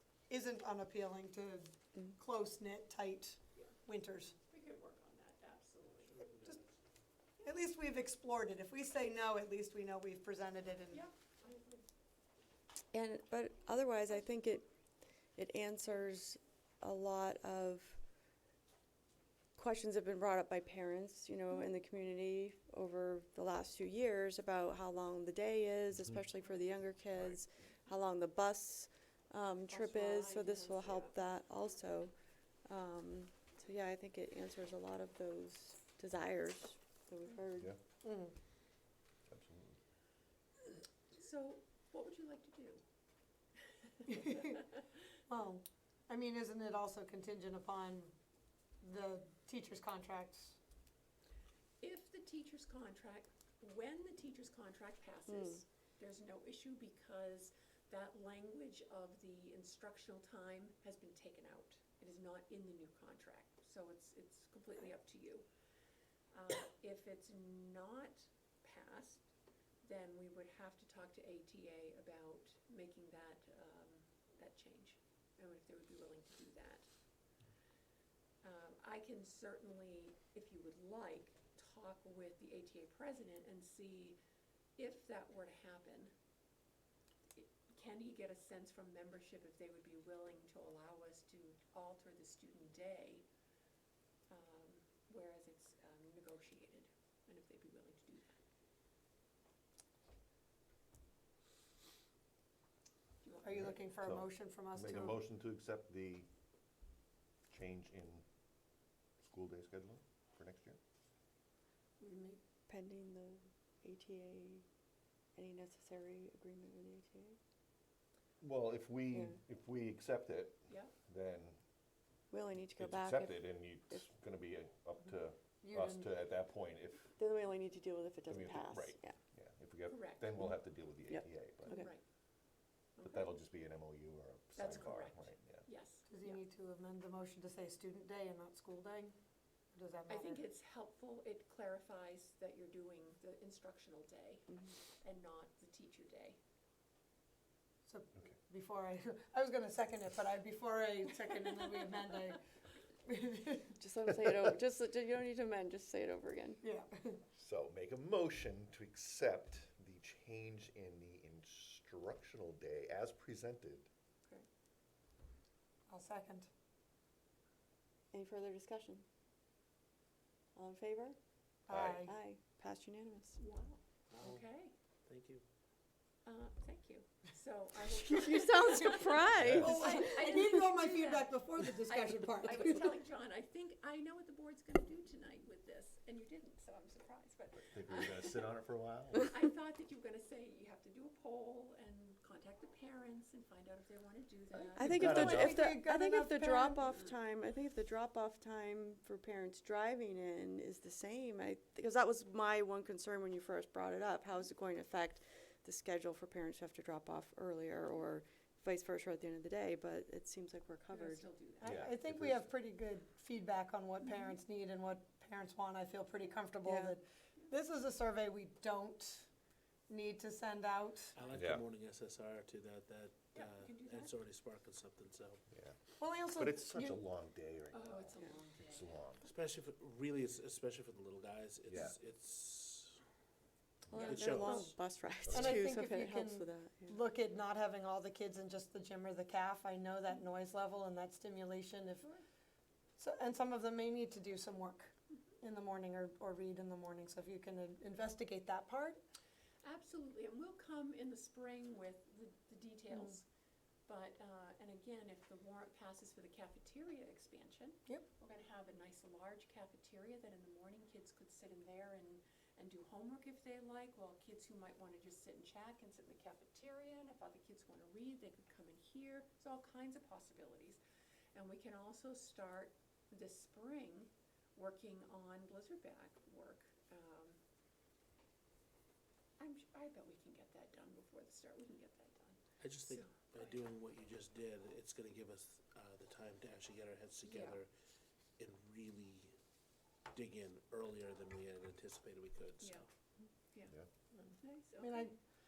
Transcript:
isn't unappealing to close-knit, tight winters. we could work on that, absolutely. Just- At least we've explored it. If we say no, at least we know we've presented it and Yeah, I agree. And, but otherwise, I think it, it answers a lot of questions that have been brought up by parents, you know, in the community over the last few years about how long the day is, especially for the younger kids, how long the bus, um, trip is, so this will help that also. Um, so yeah, I think it answers a lot of those desires that we've heard. Yeah. Mm. Absolutely. So, what would you like to do? Well, I mean, isn't it also contingent upon the teacher's contracts? If the teacher's contract, when the teacher's contract passes, there's no issue because that language of the instructional time has been taken out. It is not in the new contract, so it's, it's completely up to you. Uh, If it's not passed, then we would have to talk to ATA about making that, um, that change, and if they would be willing to do that. Um, I can certainly, if you would like, talk with the ATA president and see if that were to happen. i- Can he get a sense from membership if they would be willing to allow us to alter the student day, um, whereas it's, um, negotiated, and if they'd be willing to do that? Do you want Are you looking for a So, motion from us Make a to, motion to accept the change in school day schedule for next year? pending the ATA, any necessary agreement with the ATA? Well, if we, Yeah. if we accept it, Yeah, then We only need to go it's back. if- accepted and you- it's if- Mhm. gonna be up to you us didn't- to, at that point, if, Then we only need to deal with if it Then we doesn't have to- pass. right. Yeah. yeah, if we get, Correct. then we'll have to deal with the Yep. ATA. But Okay. right. but Okay. that'll just be an MOU or a That's sidebar, correct. right, yeah. Yes. does he yeah. need to amend the motion to say student day and not school day? Or Does that I matter? think it's helpful, it clarifies that you're doing the instructional day Mhm. and not the teacher day. So Okay. before I, I was gonna second it, but I, before I second and then we amend, I, Just let them say it over. Just, let- you don't need to amend, just say it over again. yeah. So make a motion to accept the change in the instructional day as presented. I'll second. Any further discussion? All in favor? Aye. Mm. Aye. Passed unanimous. Wow, Wow, okay, Thank you. uh, thank you. So I will. You sound surprised. Oh, I, I I didn't needed all my think to do that. feedback before the discussion part. I was telling John, I think I know what the board's gonna do tonight with this, and you didn't, so I'm surprised, but Think we were gonna sit on it for a while? I thought that you were gonna say you have to do a poll and contact the parents and find out if they wanna do that. I think We've if the, got if enough. the, I think if Enough the parent- drop-off time, I think if the drop-off time for parents driving in is the same, I, because that was my one concern when you first brought it up. How is it going to affect the schedule for parents who have to drop off earlier or vice versa at the end of the day? But it seems like we're We're gonna covered. still do that. Yeah, I, I think we because- have pretty good feedback on Mm-hmm. what parents need and what parents want. I feel pretty comfortable Yeah. that this is a survey we don't need to send out. I like Yeah. the morning SSR too, that, that, Yeah, uh, we can do that's already sparking something, so. Yeah, Well, I also. but it's such you- a long day right now. Oh, it's a long day. It's long. Especially for, really, es- especially for the little guys, it's, it's, Well, Yeah. and it they're long shows. bus rides And I too, think so if if it you helps can- with that. yeah. Look at not having all the kids in just the gym or the calf. I know that noise level and that stimulation if, Sure. so, and some of them may need to do some work in the morning or, or read in the morning. So if you can in- investigate that part, Absolutely, and we'll come in the spring with the, the details. But, uh, and again, if the warrant passes for the cafeteria expansion. Yep. We're gonna have a nice large cafeteria that in the morning kids could sit in there and, and do homework if they like, while kids who might wanna just sit and chat can sit in the cafeteria, and if other kids wanna read, they could come in here. There's all kinds of possibilities. And we can also start this spring working on Blizzard Bag work, um, I'm, su- I bet we can get that done before the start, we can get that done. I just think So, by doing what you just did, it's gonna give us, uh, the time to actually get our heads Yeah. together and really dig in earlier than we had anticipated we could, so. Yeah, yeah. Yeah. Nice, I mean, I okay.